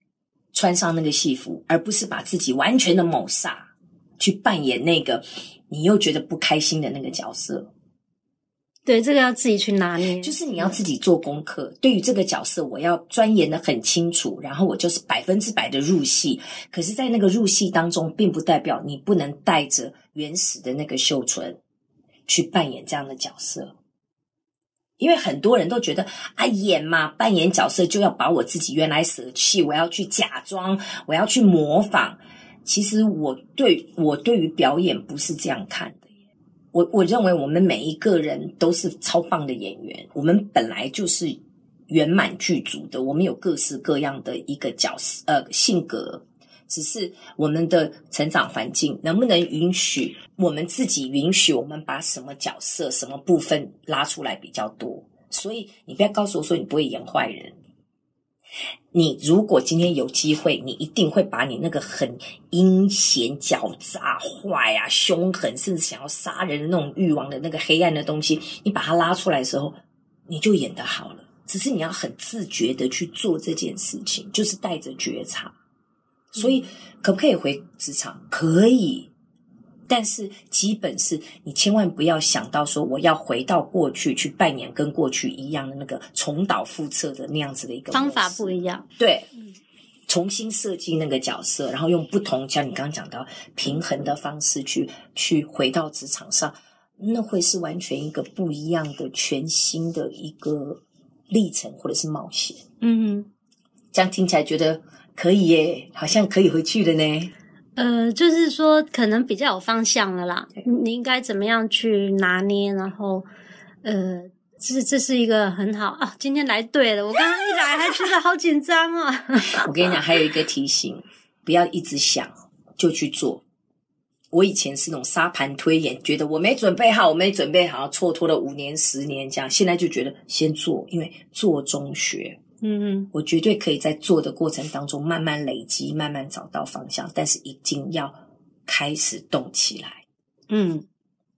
穿上那个戏服，而不是把自己完全的抹杀，去扮演那个你又觉得不开心的那个角色？对，这个要自己去拿捏，就是你要自己做功课。对于这个角色，我要钻研的很清楚，然后我就是百分之百的入戏。可是，在那个入戏当中，并不代表你不能带着原始的那个秀纯去扮演这样的角色。因为很多人都觉得啊，演嘛，扮演角色就要把我自己原来舍弃，我要去假装，我要去模仿。其实我对我对于表演不是这样看的。我我认为我们每一个人都是超棒的演员，我们本来就是圆满剧组的，我们有各式各样的一个角色呃性格，只是我们的成长环境能不能允许我们自己允许我们把什么角色什么部分拉出来比较多，所以你不要告诉我说你不会演坏人。你如果今天有机会，你一定会把你那个很阴险、狡诈、坏啊、凶狠，甚至想要杀人的那种欲望的那个黑暗的东西，你把它拉出来的时候，你就演得好了。只是你要很自觉的去做这件事情，就是带着觉察。所以，可不可以回职场？可以。但是基本是你千万不要想到说我要回到过去去扮演跟过去一样的那个重蹈覆辙的那样子的一个方法不一样，对，重新设计那个角色，然后用不同像你刚刚讲到平衡的方式去去回到职场上，那会是完全一个不一样的全新的一个历程或者是冒险。嗯，这样听起来觉得可以耶，好像可以回去的呢。呃，就是说，可能比较有方向了啦。你应该怎么样去拿捏？然后，呃，这这是一个很好啊。今天来对了，我刚刚一来还觉得好紧张啊。我跟你讲，还有一个提醒，不要一直想就去做。我以前是那种沙盘推演，觉得我没准备好，我没准备好，蹉跎了五年、十年这样。现在就觉得先做，因为做中学。嗯嗯，我绝对可以在做的过程当中慢慢累积，慢慢找到方向，但是一定要开始动起来。嗯，